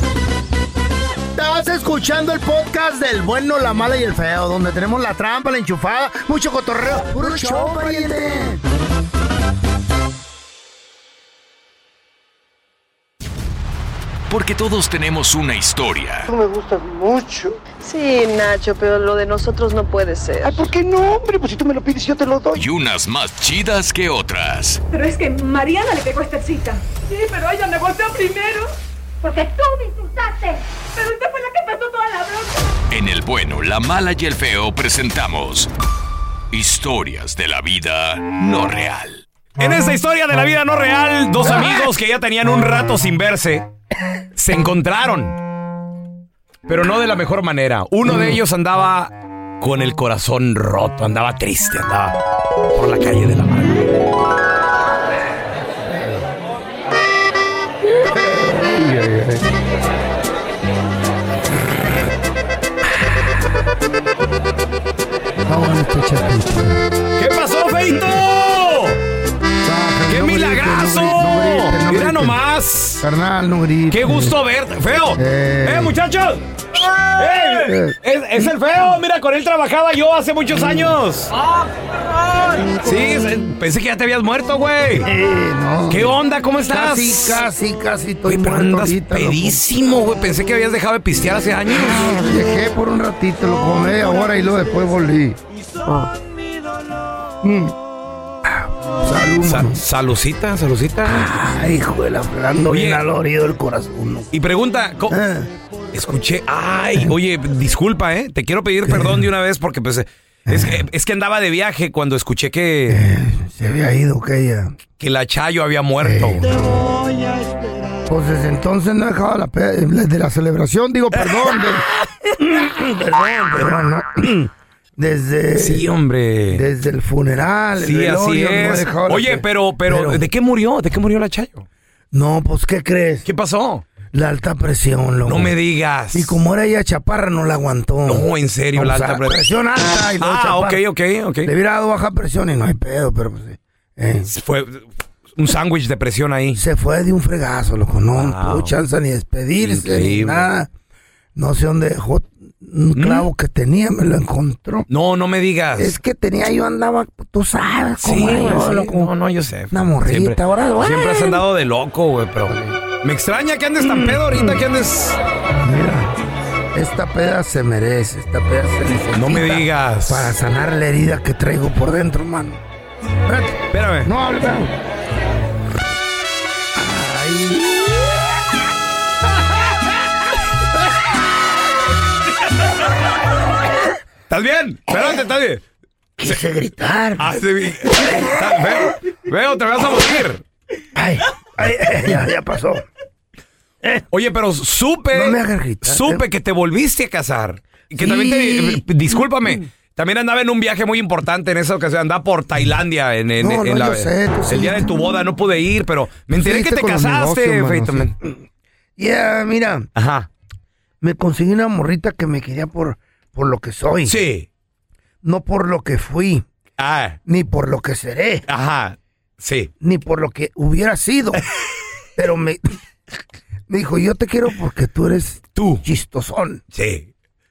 Estás escuchando el podcast del bueno, la mala y el feo, donde tenemos la trampa, la enchufada, mucho cotorreo. ¡Puro show, pariente! Porque todos tenemos una historia. Tú me gustas mucho. Sí, Nacho, pero lo de nosotros no puede ser. Ay, ¿por qué no, hombre? Pues si tú me lo pides, yo te lo doy. Y unas más chidas que otras. Pero es que Mariana le pegó esta cita. Sí, pero ella me golpeó primero. Porque tú me insultaste. Pero usted fue la que pasó toda la bronca. En el bueno, la mala y el feo presentamos historias de la vida no real. En esta historia de la vida no real, dos amigos que ya tenían un rato sin verse se encontraron. Pero no de la mejor manera. Uno de ellos andaba con el corazón roto, andaba triste, andaba por la calle de la mano. ¿Qué pasó, Feito? ¡Qué milagrazo! Mira nomás. Carnal, no grites. ¡Qué gusto verte! ¡Feo! ¡Eh, Eh. muchachos! ¡Eh! Es, es el feo, mira, con él trabajaba yo hace muchos años. Ah, Sí, es- eh, pensé que ya te habías muerto, güey. ¿Qué onda? ¿Cómo estás? Eh, Casi, casi, casi estoy Güey, pero muerto andas ahorita, loco. Ah, pedísimo, güey. Pensé que habías dejado de pistear hace años. Dejé por un ratito, lo comí ahora y luego después volví. Ah. Mm. Salud, Salucita, salucita. Ay, hijo de la flando, Oye. bien adorido el corazón. Eh, Y pregunta, co- Ah. escuché, ay, oye, disculpa, ¿eh? Te quiero pedir perdón de una vez porque pues es que, es que andaba de viaje cuando escuché que, Se había ido que ella. que la Chayo había muerto. Eh, Pues desde entonces no he dejado la pe- de la celebración, digo, perdón. de- perdón, perdón, no. Desde. Sí, hombre. Desde el funeral. el Eh, Sí, así velorio, no he es. dejado la Oye, pe- pero, pero, ¿de qué murió? ¿De qué murió la Chayo? No, pues, ¿qué crees? ¿Qué pasó? La alta presión, loco. No me digas. Y como era ella chaparra, no la aguantó. No, en serio, O la sea, alta pre- presión. alta y luego Ah, ok, chaparra. ok, ok. Le hubiera dado baja presión y no hay pedo, pero pues, Fue un sándwich de presión ahí. Se fue de un fregazo, loco. No Wow. tuvo chance ni de despedirse, ni Increíble. ¿Mm? nada. No sé dónde dejó un clavo que tenía, me lo encontró. No, no me digas. Es que tenía, yo andaba, tú sabes, Sí, como güey, yo, sí. loco. No, no, yo sé. Una morrita, Siempre- ahora, güey. Mm. Siempre has andado de loco, güey, pero. Me extraña que andes tan pedo ahorita que andes. Esta peda se merece, esta peda se necesita. No me digas. Para sanar la herida que traigo por dentro, hermano. Espérame. No hables. no. ¿Estás bien? Espérate, ¿estás bien? Quise gritar. Ah, sí, vi- Está- Veo, veo, te vas a morir. Ay, eh, ya, ya pasó. Oye, pero supe. No me hagas gritar. ¿eh? Supe que te volviste a casar. Y que Sí. también te. eh, Discúlpame. También andaba en un viaje muy importante en esa ocasión. Andaba por Tailandia en, en- No, en no, la- yo sé, tú el día de tu boda. No pude ir, pero me enteré que seguiste te con los casaste, negocios, mano, Feito, sí. man. Ya, mira, Ajá. me conseguí una morrita que me quería por, por lo que soy. Sí. No por lo que fui, Ah, ni por lo que seré, ajá. Sí. ni por lo que hubiera sido. Pero me, me dijo, yo te quiero porque tú eres tú chistosón. Sí.